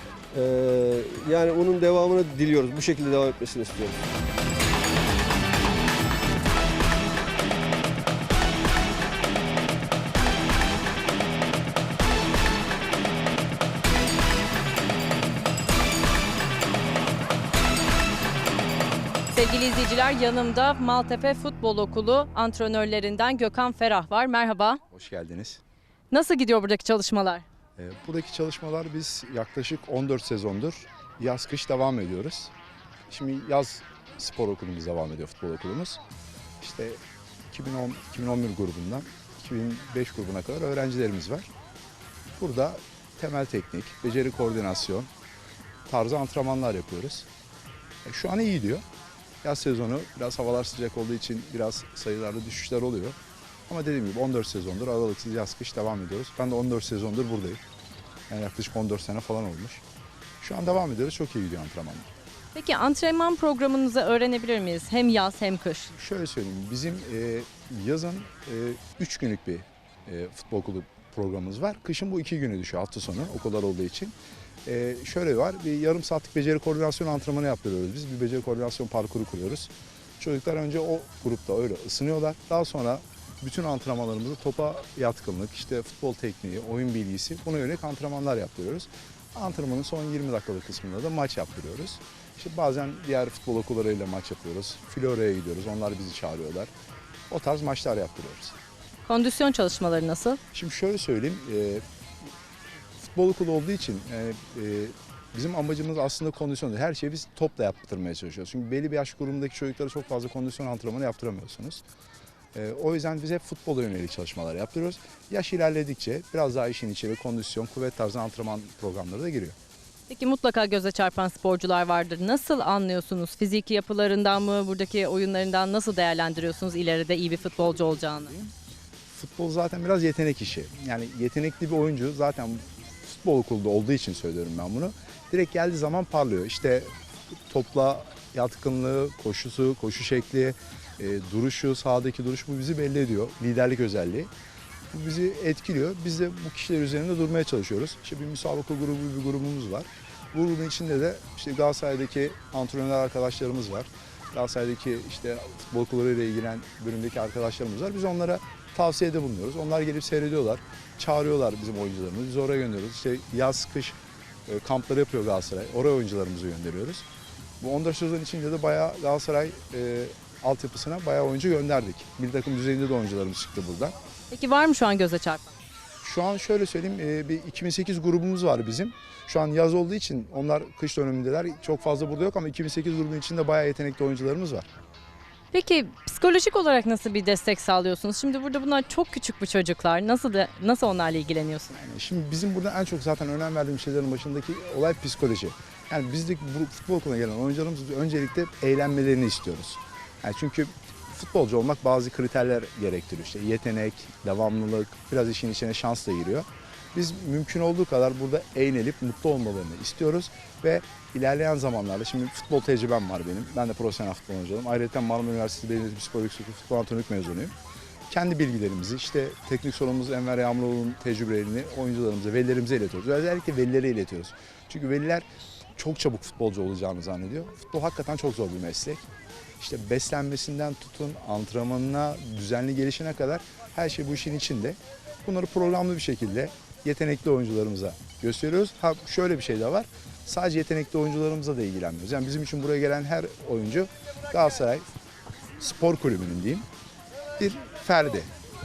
Ee, yani onun devamını diliyoruz. Bu şekilde devam etmesini istiyoruz. Sevgili izleyiciler yanımda Maltepe Futbol Okulu antrenörlerinden Gökhan Ferah var. Merhaba. Hoş geldiniz. Nasıl gidiyor buradaki çalışmalar? Ee, Buradaki çalışmalar biz yaklaşık 14 sezondur yaz kış devam ediyoruz. Şimdi yaz spor okulumuz devam ediyor, futbol okulumuz. İşte 2010 2011 grubundan 2005 grubuna kadar öğrencilerimiz var. Burada temel teknik, beceri koordinasyon tarzı antrenmanlar yapıyoruz. E, Şu an iyi gidiyor. Yaz sezonu biraz havalar sıcak olduğu için biraz sayılarda düşüşler oluyor. Ama dediğim gibi 14 sezondur aralıksız yaz kış devam ediyoruz. Ben de 14 sezondur buradayım. Yani yaklaşık 14 sene falan olmuş. Şu an devam ediyoruz. Çok iyi gidiyor antrenmanlar. Peki antrenman programınızı öğrenebilir miyiz? Hem yaz hem kış. Şöyle söyleyeyim. Bizim e, yazın 3 günlük bir e, futbol okulu programımız var. Kışın bu 2 günü düşüyor hafta sonu okullar olduğu için. E, şöyle var. Bir yarım saatlik beceri koordinasyon antrenmanı yaptırıyoruz biz. Bir beceri koordinasyon parkuru kuruyoruz. Çocuklar önce o grupta öyle ısınıyorlar. Daha sonra bütün antrenmanlarımızı topa yatkınlık, işte futbol tekniği, oyun bilgisi buna yönelik antrenmanlar yaptırıyoruz. Antrenmanın son 20 dakikalık kısmında da maç yaptırıyoruz. İşte bazen diğer futbol okullarıyla maç yapıyoruz. Florya'ya gidiyoruz, onlar bizi çağırıyorlar. O tarz maçlar yaptırıyoruz. Kondisyon çalışmaları nasıl? Şimdi şöyle söyleyeyim, e, futbol okulu olduğu için yani, e, bizim amacımız aslında kondisyon. Her şeyi biz topla yaptırmaya çalışıyoruz. Çünkü belli bir yaş grubundaki çocuklara çok fazla kondisyon antrenmanı yaptıramıyorsunuz. E, o yüzden bize futbola yönelik çalışmalar yaptırıyoruz. Yaş ilerledikçe biraz daha işin içine kondisyon, kuvvet tarzı antrenman programları da giriyor. Peki mutlaka göze çarpan sporcular vardır. Nasıl anlıyorsunuz? Fiziki yapılarından mı, buradaki oyunlarından nasıl değerlendiriyorsunuz ileride iyi bir futbolcu olacağını? Futbol zaten biraz yetenek işi. Yani yetenekli bir oyuncu zaten futbol okulda olduğu için söylüyorum ben bunu. Direkt geldiği zaman parlıyor. İşte topla yatkınlığı, koşusu, koşu şekli, e, duruşu, sahadaki duruş bu bizi belli ediyor. Liderlik özelliği. Bu bizi etkiliyor. Biz de bu kişiler üzerinde durmaya çalışıyoruz. İşte bir müsabaka grubu bir grubumuz var. Bu grubun içinde de işte Galatasaray'daki antrenör arkadaşlarımız var. Galatasaray'daki işte futbol okullarıyla ilgilen bölümdeki arkadaşlarımız var. Biz onlara tavsiyede bulunuyoruz. Onlar gelip seyrediyorlar. Çağırıyorlar bizim oyuncularımızı. Biz oraya gönderiyoruz. İşte yaz, kış e, kampları yapıyor Galatasaray. Oraya oyuncularımızı gönderiyoruz. Bu 14 sezon içinde de bayağı Galatasaray e, altyapısına bayağı oyuncu gönderdik. Bir takım düzeyinde de oyuncularımız çıktı buradan. Peki var mı şu an göze çarpan? Şu an şöyle söyleyeyim e, bir 2008 grubumuz var bizim. Şu an yaz olduğu için onlar kış dönemindeler. Çok fazla burada yok ama 2008 grubunun içinde bayağı yetenekli oyuncularımız var. Peki psikolojik olarak nasıl bir destek sağlıyorsunuz? Şimdi burada bunlar çok küçük bu çocuklar. Nasıl da nasıl onlarla ilgileniyorsunuz? Yani şimdi bizim burada en çok zaten önem verdiğim şeylerin başındaki olay psikoloji. Yani bizdeki bu futbol okuluna gelen oyuncularımız öncelikle eğlenmelerini istiyoruz. Yani çünkü futbolcu olmak bazı kriterler gerektiriyor. İşte yetenek, devamlılık, biraz işin içine şans da giriyor. Biz mümkün olduğu kadar burada eğlenip mutlu olmalarını istiyoruz ve ilerleyen zamanlarda şimdi futbol tecrübem var benim. Ben de profesyonel futbol oyuncuyum. Ayrıca Marmara Üniversitesi Belediyesi Psikolojik Futbol Antrenörlük mezunuyum. Kendi bilgilerimizi işte teknik sorumlumuz Enver Yağmuroğlu'nun tecrübelerini oyuncularımıza, velilerimize iletiyoruz. Özellikle velilere iletiyoruz. Çünkü veliler çok çabuk futbolcu olacağını zannediyor. Futbol hakikaten çok zor bir meslek. İşte beslenmesinden tutun, antrenmanına, düzenli gelişine kadar her şey bu işin içinde. Bunları programlı bir şekilde yetenekli oyuncularımıza gösteriyoruz. Ha şöyle bir şey de var. Sadece yetenekli oyuncularımıza da ilgilenmiyoruz. Yani bizim için buraya gelen her oyuncu Galatasaray Spor Kulübü'nün diyeyim bir ferdi.